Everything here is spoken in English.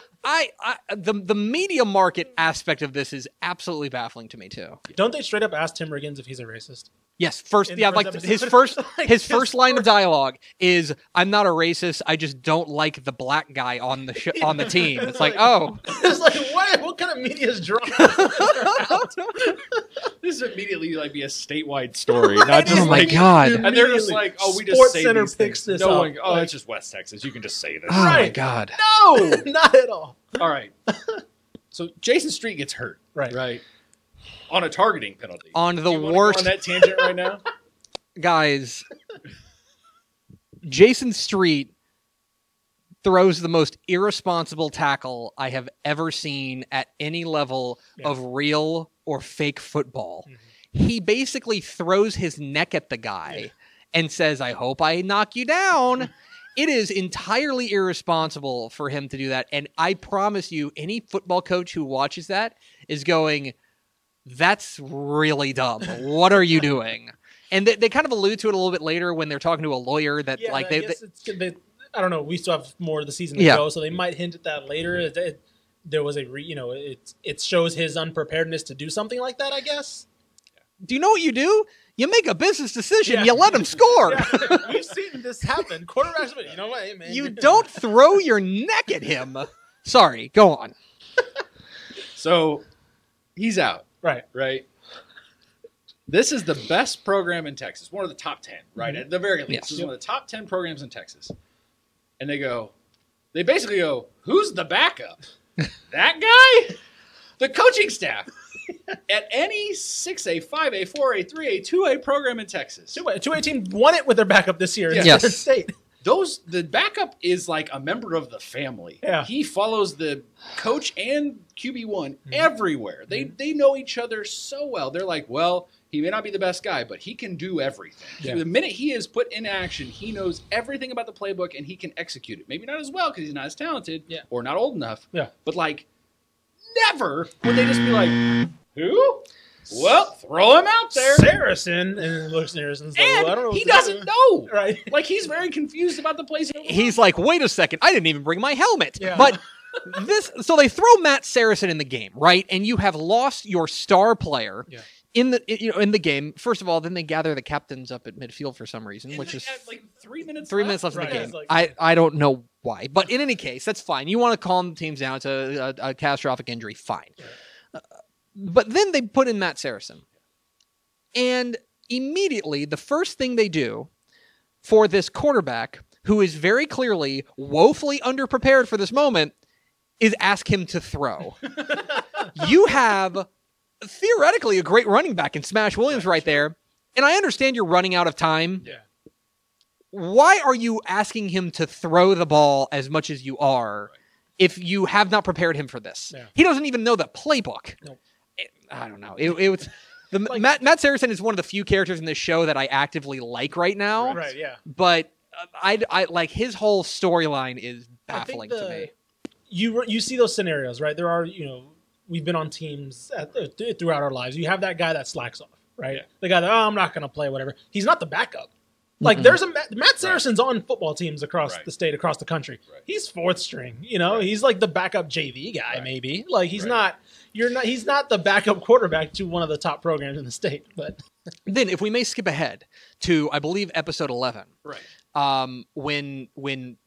I, I the the media market aspect of this is absolutely baffling to me too. Don't they straight up ask Tim Riggins if he's a racist? Yes, first In the yeah, first like episode. his first Like, his his first line of dialogue is I'm not a racist, I just don't like the black guy on the sh- on the team. It's like, "Oh, it's like what? What kind of media is drawn? This is immediately like be a statewide story, not oh just my like. god." And they're just Immediately. like, "Oh, we just Sports say Center these picks things. this no up. one- oh, Like- Ah. it's just West Texas. You can just say this." Oh my Right. god. no, not at all. All right. So Jason Street gets hurt, Right. Right, on a targeting penalty. On Do the you wanna go worst on that tangent right now. guys, Jason Street throws the most irresponsible tackle I have ever seen at any level Yeah. Mm-hmm. of real or fake football. He basically throws his neck at the guy and says, I hope I knock you down. It is entirely irresponsible for him to do that. And I promise you, any football coach who watches that is going, That's really dumb. What are you doing? And they, they kind of allude to it a little bit later when they're talking to a lawyer that, Yeah, like, I they, guess they- it's good that- I don't know. We still have more of the season to Yeah. go, so they might hint at that later. It- it- there was a, re, you know, it it shows his unpreparedness to do something like that. I guess. do you know what you do? You make a business decision, Yeah. you let them score. We've seen this happen. Quarterbacks, but you know what, hey, man, You don't throw your neck at him. Sorry, go on. So he's out. right. right? This is the best program in Texas, one of the top 10, right? At the very least, Yes. this is one of the top 10 programs in Texas. And they go, they basically go, who's the backup? that guy? The coaching staff at any 6A, 5A, 4A, 3A, 2A program in Texas. Two way two way team won it with their backup this year. in Yes. Southern State. Those the backup is like a member of the family. Yeah. He follows the coach and QB1 Mm-hmm. everywhere. They they know each other so well. They're like, well, he may not be the best guy, but he can do everything. Yeah. The minute he is put in action, he knows everything about the playbook and he can execute it. Maybe not as well because he's not as talented Yeah. or not old enough. Yeah. But like never would they just be like, who? Well, throw him out there. Saracen and looks near us and, says, "Well, I don't know And what he to doesn't do." know. Right. Like he's very confused about the place. he He's like, wait a second, I didn't even bring my helmet. Yeah. But this, so they throw Matt Saracen in the game, right? And you have lost your star player Yeah. in the you know in the game. First of all, then they gather the captains up at midfield for some reason, And which they is had, like three minutes. three left. minutes left in right. the Yeah, game. it's like- I, I don't know why, but in any case, that's fine. You want to calm teams down. It's a, a, a catastrophic injury, fine. Uh, but then they put in Matt Saracen, and immediately the first thing they do for this quarterback, who is very clearly woefully underprepared for this moment, is ask him to throw. you have theoretically a great running back in Smash Williams right there. And I understand you're running out of time Yeah. why are you asking him to throw the ball as much as you are if you have not prepared him for this? Yeah. He doesn't even know the playbook. Nope. It- I don't know. It, it was the Matt Matt Saracen is one of the few characters in this show that I actively like right now, Right. Yeah. but uh, I I like his whole storyline is baffling to me. You you see those scenarios, right? There are you know we've been on teams at, uh, th- throughout our lives. You have that guy that slacks off, right? Yeah. The guy that oh I'm not going to play, whatever. He's not the backup. Like there's a Matt, Matt Saracen's on football teams across Right. the state, across the country. Right. He's fourth string, you know. He's like the backup JV guy, Right. maybe. Like he's Right. not. You're not. He's not the backup quarterback to one of the top programs in the state. But Then, if we may skip ahead to I believe episode eleven, Right. um, when when